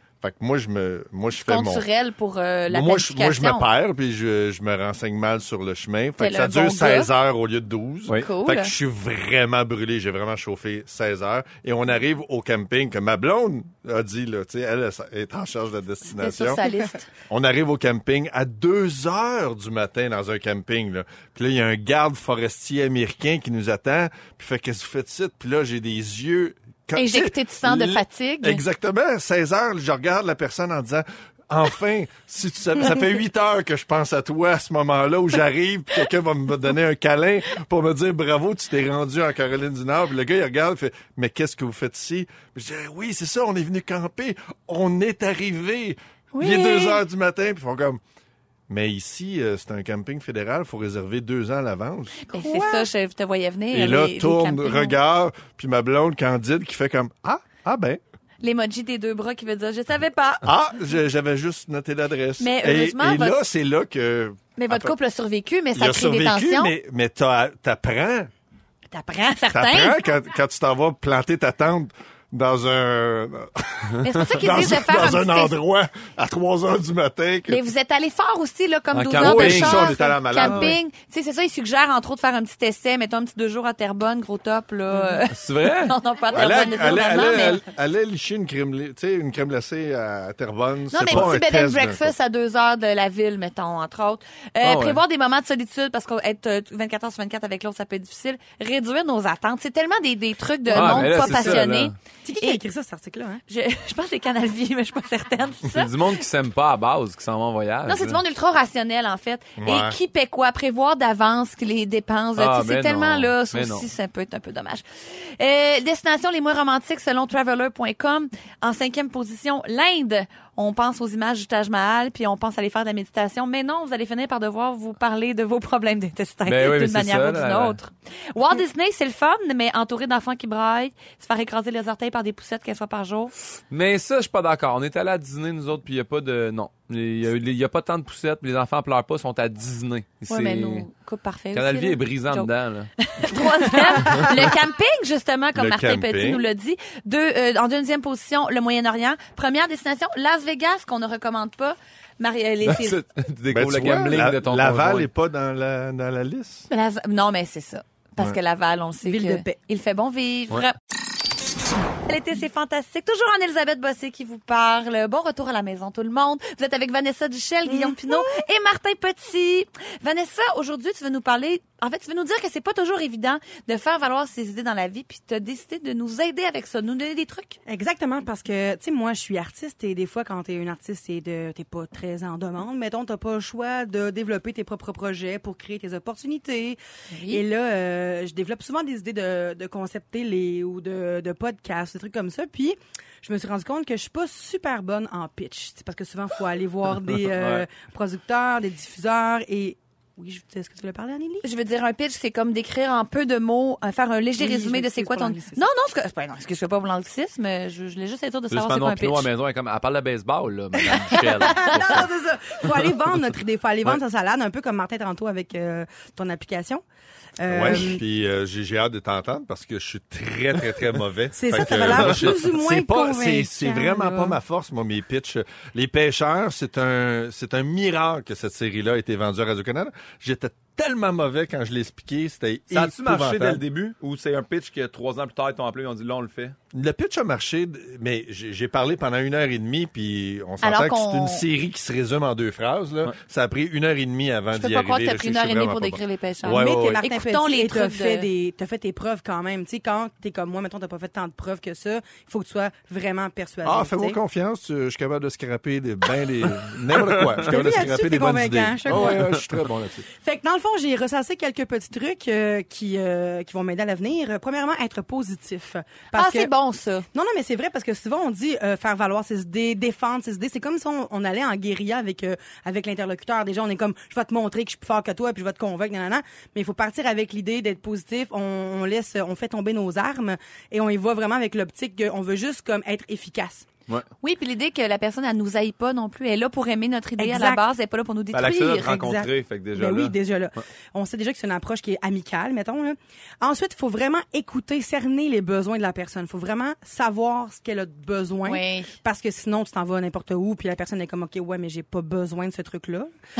Fait que moi je me moi je fais mon Culturel pour euh, la moi, je, moi, je me planification. perds, puis je, je me renseigne mal sur le chemin. T'es Fait que ça le dure bon 16 heures au lieu de 12. Oui. Cool. Fait que je suis vraiment brûlé. J'ai vraiment chauffé 16 heures. Et on arrive au camping que ma blonde a dit, là, tu sais, elle elle est en charge de la C'est sur destination. sa liste. On arrive au camping à 2 heures du matin dans un camping. Là. Puis là, il y a un garde forestier américain qui nous attend. Puis fait, qu'est-ce que vous faites ici? Puis là, j'ai des yeux... quand- tu sais, Injecté de sang de l- fatigue. Exactement. 16 heures, je regarde la personne en disant... Enfin, si tu savais, ça fait 8 heures que je pense à toi à ce moment-là où j'arrive, puis quelqu'un va me donner un câlin pour me dire bravo, tu t'es rendu en Caroline du Nord. Puis le gars, il regarde, il fait mais qu'est-ce que vous faites ici Puis Je dis Eh oui, c'est ça, on est venu camper, on est arrivé. Il est Oui. 2 heures du matin, puis ils font comme mais ici, euh, c'est un camping fédéral, faut réserver deux ans à l'avance. Ben, c'est ça, je te voyais venir. Et là, les- les tourne, campings. regarde, puis ma blonde Candide qui fait comme Ah, ah ben, L'emoji des deux bras qui veut dire « je savais pas ah, je- j'avais juste noté l'adresse. Mais Et- heureusement, et, là, votre- c'est là que. ». Mais votre couple a survécu, mais il ça a crée des survécu, tensions. mais, mais t'as- t'apprends. T'apprends certains. T'apprends quand, quand tu t'en vas planter ta tente dans un, Mais c'est pour ça qu'ils dans, disent de un, faire dans un, un petit festi- endroit à 3 heures du matin. que- Mais vous êtes allé fort aussi, là, comme En 12 heures de camping, char. ça, on est allé en malade, camping. Tu sais, c'est ça, ils suggèrent, entre autres, faire un petit essai, mettons un petit deux jours à Terrebonne, gros top, là. C'est vrai? non, non, pas à Allez, Terrebonne, allez- nécessairement, allez- mais- allez- allez licher une crème, la- tu sais, une crème glacée à Terrebonne. Non, c'est mais pas un petit bed and test d'un breakfast à deux heures de la ville, mettons, entre autres. Euh, Ah ouais. Prévoir des moments de solitude parce qu'être euh, 24 heures sur 24 avec l'autre, ça peut être difficile. Réduire nos attentes. C'est tellement des, des trucs de Ah, monde mais là, pas c'est ça, passionné. là. C'est qui qui a écrit ça, cet article-là? Hein? je, je pense que c'est Canal Vie, mais je suis pas certaine. c'est ça? C'est du monde qui s'aime pas à base, qui s'en va en voyage. Non, c'est du là. monde ultra rationnel, en fait. Ouais. Et qui paie quoi? Prévoir d'avance que les dépenses. Ah, tu sais, c'est mais tellement non. là. Ça Mais non. aussi, ça peut être un peu dommage. Euh, destination les moins romantiques selon traveler.com. En cinquième position, l'Inde. On pense aux images du Taj Mahal, puis on pense aller faire de la méditation. Mais non, vous allez finir par devoir vous parler de vos problèmes d'intestin Ben oui, mais d'une c'est manière ça, ou d'une là. autre. Walt Disney, c'est le fun, mais entouré d'enfants qui braillent, se faire écraser les orteils par des poussettes qu'elles fois par jour. Mais ça, je suis pas d'accord. On est allé à Disney, nous autres, puis il n'y a pas de. Non. Il y a, il y a pas tant de poussettes, puis les enfants pleurent pas, ils sont à Disney. Ouais, mais nous, coupe parfait. Canal aussi, Vie là. est brisant Joke. dedans, là. Troisième, le camping, justement, comme Le Martin camping. Petit nous l'a dit. Deux, euh, en deuxième position, le Moyen-Orient. Première destination, Las Vegas, qu'on ne recommande pas. Marie, euh, les- c'est- tu Ben, découvres tu le vois, gambling la- de ton Laval conjoint. n'est pas dans la, dans la liste. Las- Non, mais c'est ça. Parce que Laval, on le sait Ville que de paix. il fait bon vivre. Ouais. L'été, c'est fantastique. Toujours Anne-Elisabeth Bossé qui vous parle. Bon retour à la maison, tout le monde. Vous êtes avec Vanessa Duchel, Guillaume Pinot et Martin Petit. Vanessa, aujourd'hui, tu veux nous parler... En fait, tu veux nous dire que c'est pas toujours évident de faire valoir ses idées dans la vie, puis tu as décidé de nous aider avec ça, de nous donner des trucs. Exactement, parce que, tu sais, moi, je suis artiste et des fois, quand t'es une artiste, t'es, de, t'es pas très en demande. Mettons, t'as pas le choix de développer tes propres projets pour créer tes opportunités. Oui. Et là, euh, je développe souvent des idées de, de concept télé ou de, de podcast, des trucs comme ça. Puis, je me suis rendu compte que je suis pas super bonne en pitch. C'est parce que souvent, faut aller voir des euh, producteurs, des diffuseurs et... Oui, je est-ce que tu voulais parler, Anneli? Je veux dire, un pitch, c'est comme d'écrire en peu de mots, euh, faire un léger Oui, je résumé de c'est m'excuse quoi pour ton... Non, l'anglicisme. non, ce que... c'est pas- non, excuse moi pas pour l'anglicisme, mais je, je voulais juste être sûre de Juste savoir c'est pendant quoi un que Pinot à la pitch. maison, elle, est comme, elle parle de baseball, là, Madame Michel. non, non, c'est ça. Faut aller vendre notre idée, faut aller vendre sa salade, un peu comme Martin tantôt avec euh, ton application. Euh, Ouais, puis euh, j'ai j'ai hâte de t'entendre parce que je suis très, très, très mauvais. C'est Fait ça, que, t'avais l'air euh, plus ou moins c'est pas- C'est convaincant, c'est vraiment là. pas ma force, moi, mes pitchs. Les pêcheurs, c'est un, c'est un miracle que cette série-là a été vendue à Radio-Canada. J'étais tellement mauvais quand je l'ai expliqué, c'était Ça a-tu marché dès le épouvantable. début ou c'est un pitch que trois ans plus tard, ils t'ont appelé et ils ont dit là, on le fait? Le pitch a marché, mais j'ai j'ai parlé pendant une heure et demie, puis on Alors s'entend que c'est qu'on- une série qui se résume en deux phrases. Là. Ouais. Ça a pris une heure et demie avant Je peux d'y pas arriver. croire que là. t'as Je- pris une je heure suis et demie vraiment pour pas décrire les pêcheurs. Ouais, mais ouais, t'es ouais. Martin Écoutons Petit les et t'as trucs de- fait, des, t'as fait tes preuves quand même. Tu sais, quand t'es comme moi, mettons, t'as pas fait tant de preuves que ça, il faut que tu sois vraiment persuadé. Ah, fais-moi confiance, tu- je suis capable de scraper des, ben des, n'importe quoi. Je suis capable de T'as vu, scraper là-dessus, des t'es bonnes convaincant, idées. à chaque Ah ouais, fois. ouais, je suis très bon là-dessus. Fait que dans le fond, j'ai recensé quelques petits trucs euh, qui, euh, qui vont m'aider à l'avenir. Euh, Premièrement, être positif. Parce Ah, que- c'est bon, ça. Non, non, mais c'est vrai parce que souvent on dit euh, faire valoir ses idées, défendre ses idées. C'est comme si on, on allait en guérilla avec euh, avec l'interlocuteur. Déjà, on est comme je vais te montrer que je suis plus fort que toi, puis je vais te convaincre, nanana. Mais il faut partir avec l'idée d'être positif. On, on laisse, on fait tomber nos armes et on y va vraiment avec l'optique qu'on veut juste comme être efficace. Oui, puis l'idée que la personne, elle nous aille pas non plus, elle est là pour aimer notre idée à la Exact. base, elle est pas là pour nous Ben, elle accepte de te détruire. rencontrer, Exact. fait que déjà Ben là. oui, déjà là. On sait déjà que c'est une approche qui est amicale, mettons. Là. Ensuite, il faut vraiment écouter, cerner les besoins de la personne. Il faut vraiment savoir ce qu'elle a de besoin. Oui. Parce que sinon, tu t'en vas n'importe où, puis la personne est comme, OK, ouais, mais j'ai pas besoin de ce truc-là.